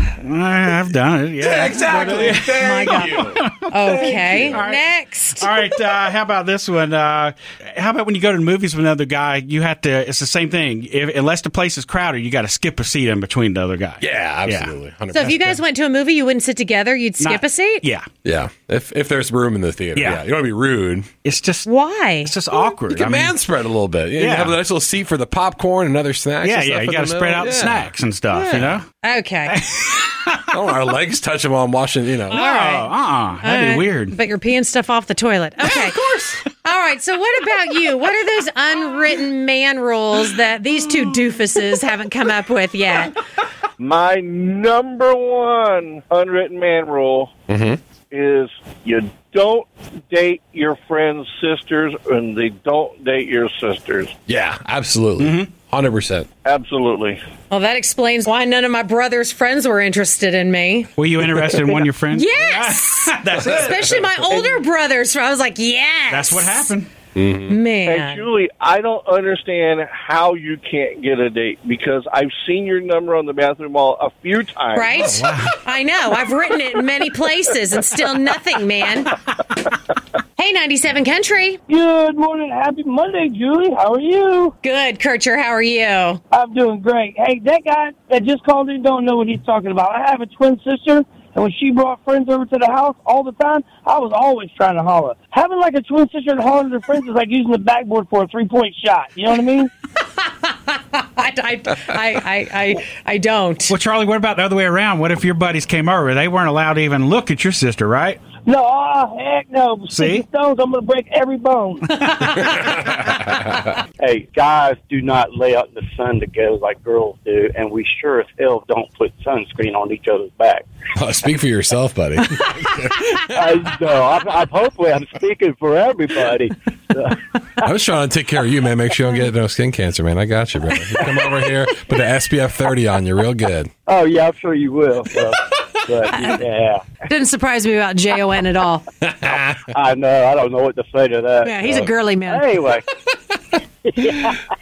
Eh, I've done it. Yeah. Exactly. Thank you. Okay. Next. All right. Uh, how about this one? Uh, how about when you go to the movies with another guy, you have to. It's the same thing. If, unless the place is crowded, you got to skip a seat in between the other guy. Yeah, absolutely. 100%. So if you guys went to a movie, you wouldn't sit together. You'd skip Not- a seat. Yeah. yeah, if if there's room in the theater, Yeah. yeah, you don't want to be rude. It's just. Why? It's just awkward. You can I mean, man spread a little bit. Yeah, Yeah. you have a nice little seat for the popcorn and other snacks. yeah, and yeah. stuff You in got to the spread middle. out the Yeah. snacks and stuff. You know. Okay. I don't want our legs touching while I'm washing. You know. Oh, uh-uh. That'd be weird. But you're peeing stuff off the toilet. Okay. of course. All right. So what about you? What are those unwritten man rules that these two doofuses haven't come up with yet? My number one unwritten man rule is you don't date your friend's sisters and they don't date your sisters. Yeah, absolutely. 100%. Absolutely. Well, that explains why none of my brother's friends were interested in me. Were you interested in one of your friends? Yes. That's it. Especially my older brothers. I was like, yes. That's what happened. And Man. Julie, I don't understand how you can't get a date because I've seen your number on the bathroom wall a few times. Right? Oh, I know. I've written it in many places and still nothing, man. Hey, 97 Country. Good morning. Happy Monday, Julie. How are you? Good, Kircher. How are you? I'm doing great. Hey, that guy that just called in don't know what he's talking about. I have a twin sister, and when she brought friends over to the house all the time, I was always trying to holler. Having like a twin sister and hollering to friends is like using the backboard for a three point shot. You know what I mean? I, I, I, I, I, I don't. Well, Charlie, what about the other way around? What if your buddies came over? They weren't allowed to even look at your sister, right? No, oh, heck no. Sticking See? stones, I'm gonna break every bone. hey, guys do not lay out in the sun together like girls do, and we sure as hell don't put sunscreen on each other's back. Uh, speak for yourself, buddy. I, no, I'm, I'm, hopefully, I'm speaking for everybody. I was trying to take care of you, man. Make sure you don't get no skin cancer, man. I got you, bro. You come over here, put an SPF 30 on you real good. Oh yeah, I'm sure you will. But, but yeah, Didn't surprise me about Jon at all. I know. I don't know what to say to that. Yeah, Uh, he's a girly man. Anyway,